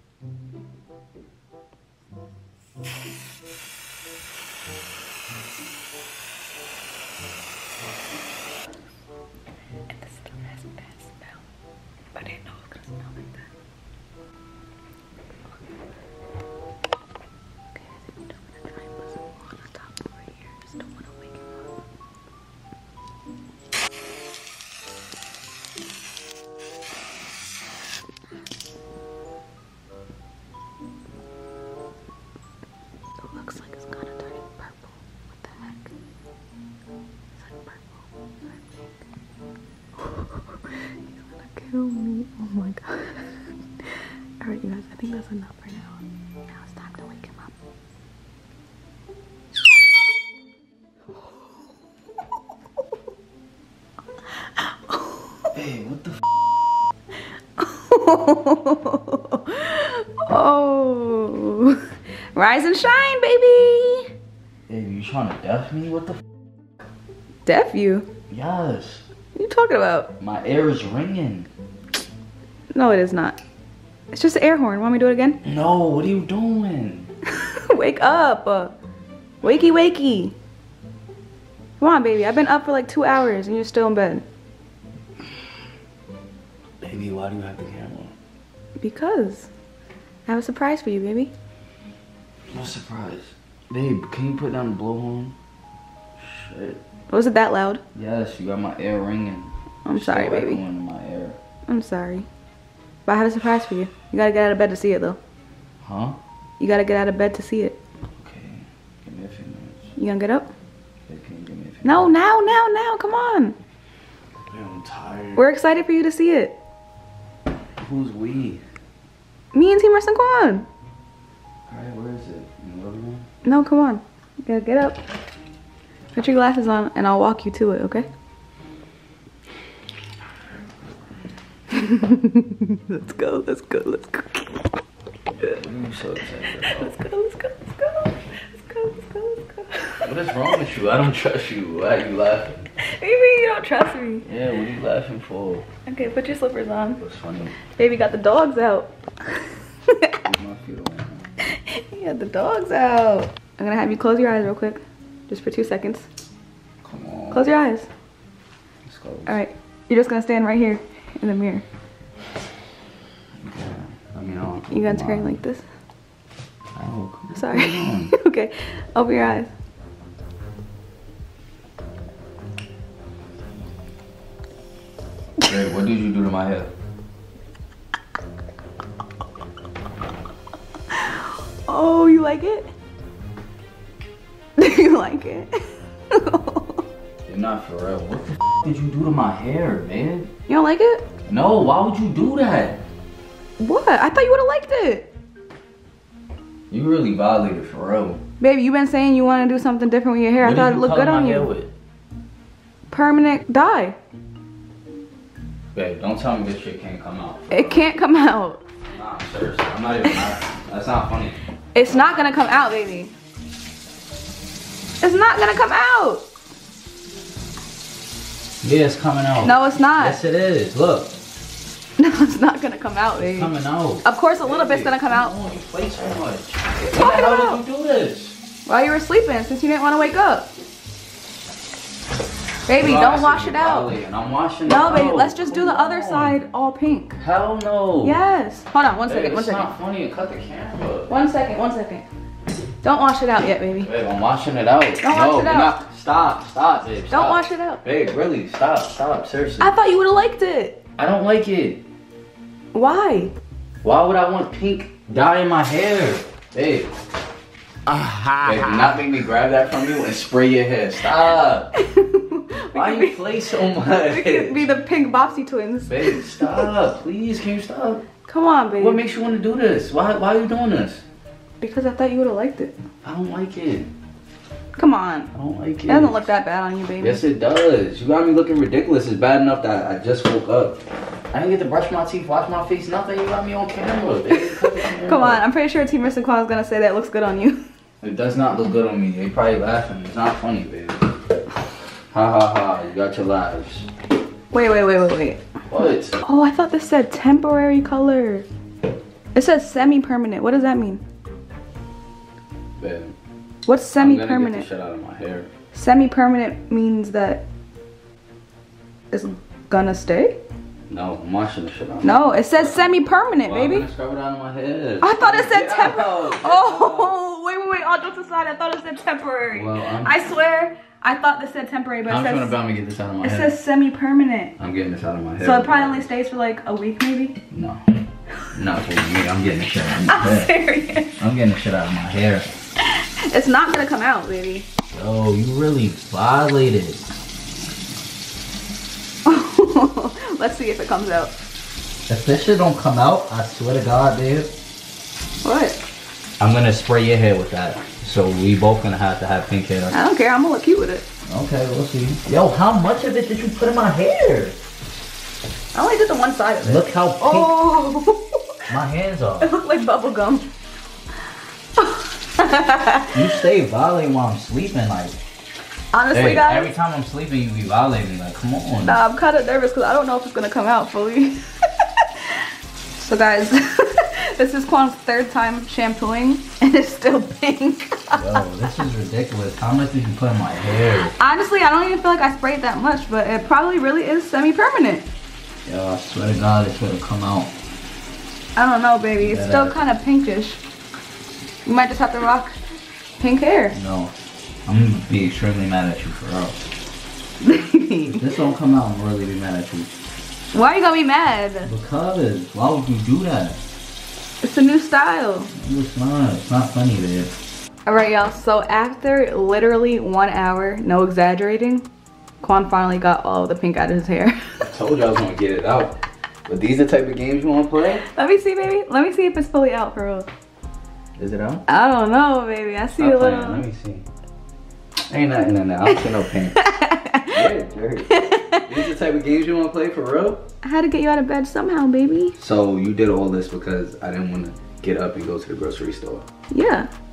oh, rise and shine, baby. Hey, you trying to deaf me? What the f Deaf you? Yes. What are you talking about? My ear is ringing. No, it is not. It's just an air horn. Want me to do it again? No, what are you doing? Wake up. Wakey, wakey. Come on, baby. I've been up for like two hours and you're still in bed. Baby, why do you have the camera? Because I have a surprise for you, baby. No surprise. Babe, can you put down the blowhorn? Shit. Was it that loud? Yes, you got my ear ringing. I'm sorry, baby. in my ear. I'm sorry. But I have a surprise for you. You gotta get out of bed to see it, though. Huh? You gotta get out of bed to see it. Okay. Give me a few minutes. You gonna get up? Okay, can you give me a few No, minutes? now, now, now. Come on. Man, I'm tired. We're excited for you to see it. Who's we? Me and Team Riss and Quan. Alright, where is it? In the living room? No, come on. You gotta get up. Put your glasses on and I'll walk you to it, okay? let's go, let's go, let's go. You so excited? Let's go, let's go, let's go. Let's go, let's go, let's go. What is wrong with you? I don't trust you. Why are you laughing? Maybe you don't trust me. Yeah, what are you laughing for? Okay, put your slippers on. What's funny? Baby got the dogs out. Leave my feet away. he got the dogs out. I'm gonna have you close your eyes real quick. Just for two seconds. Come on. Close your eyes. Alright. You're just gonna stand right here in the mirror. Yeah. I mean, I don't. You gonna turn like this? Oh, Sorry. okay. Open your eyes. My hair? Oh, you like it? Do you like it? You're not for real. What the f- did you do to my hair, man? you don't like it? No, why would you do that? What? I thought you would have liked it. You really violated for real. Baby, you been saying you want to do something different with your hair. what I thought it looked good on you. with? Permanent dye. Babe, don't tell me this shit can't come out. It can't come out. Nah, seriously, I'm not even. That's not funny. It's not gonna come out, baby. It's not gonna come out. Yeah, it's coming out. No, it's not. Yes, it is. Look, No, it's not gonna come out, baby. coming out. Of course, a little bit's gonna come out Oh, you play so much. When the talking hell about? did you do this? while you were sleeping since you didn't want to wake up. Baby, Bro, I don't wash it out. violating. I'm washing No, it baby, out. let's just do the Come other side all pink. Hell no. Yes. Hold on, one Babe, second, one it's second. not funny. Cut the camera. One second, one second. Don't wash it out yet, baby. Babe, I'm washing it out. Don't no, wash it out. Not, stop, stop, babe. Don't wash it out. Babe, really, stop, stop, seriously. I thought you would have liked it. I don't like it. Why? Why would I want pink dye in my hair? Babe. Ah, babe, do not make me grab that from you and spray your hair. Stop. Why you be- play so much? We could be the pink Bobbsey twins. Babe, stop. Please, can you stop? Come on, baby. What makes you want to do this? Why, why are you doing this? because I thought you would have liked it. I don't like it. Come on. I don't like it. It doesn't look that bad on you, baby. Yes, it does. You got me looking ridiculous. It's bad enough that I just woke up. I didn't get to brush my teeth, wash my face, nothing. You got me on camera. baby. Come on, I'm pretty sure Team Mr. Quan is gonna say that looks good on you. It does not look good on me. They probably laughing. It's not funny, baby. Ha ha ha. You got your lives. Wait, wait, wait, wait, wait. What? Oh, I thought this said temporary color. It says semi-permanent. What does that mean? Babe, What's I'm gonna get the semi-permanent? shit out of my hair. Semi-permanent means that it's gonna stay? No, I'm washing the shit out. No, it says semi-permanent, Well, I'm baby. gonna scrub it out of my head. I thought it said Get temp. out, get Oh, wait, wait, wait. All jokes aside, I thought it said temporary. Well, I swear, I thought this said temporary, but I'm it trying to says, me get this out of my it head. says semi-permanent. I'm getting this out of my head. So it probably only stays for like a week, maybe. No. Not for me. I'm getting the shit out of my I'm head. serious. I'm getting the shit out of my hair. It's not gonna come out, baby. Yo, you really violated. It. Let's see if it comes out. If this shit don't come out, I swear to God, dude, What? I'm gonna spray your hair with that. So we both gonna have to have pink hair. I don't care. I'm gonna look cute with it. Okay, we'll see. Yo, how much of it did you put in my hair? I only did the one side of it. Look how pink Oh, my hands are. it looked like bubble gum. You stay violating while I'm sleeping, like Honestly, hey, guys, every time I'm sleeping you be violating. Like, come on. nah, I'm kind of nervous because I don't know if it's gonna come out fully. so, guys, this is Quan's third time shampooing, and it's still pink. Yo, this is ridiculous. How much did you put in my hair? Honestly, I don't even feel like I sprayed that much, but it probably really is semi-permanent. Yo, I swear to God, it's gonna come out. I don't know, baby. It's Yeah. still kind of pinkish. You might just have to rock pink hair. No, I'm gonna be extremely mad at you for real. If this don't come out, I'm really be mad at you. Why are you gonna be mad? Because why would you do that? It's a new style. It's not. It's not funny, babe. All right, y'all. So after literally one hour, no exaggerating, Quan finally got all the pink out of his hair. I told you I was gonna get it out. But these are the type of games you wanna play? Let me see, baby. Let me see if it's fully out for real. Is it out? I don't know, baby. I see a little. Let me see. Ain't nothing in there. I don't see no pink. yeah. These the type of games you wanna play for real? I had to get you out of bed somehow, baby. So you did all this because I didn't wanna get up and go to the grocery store. Yeah.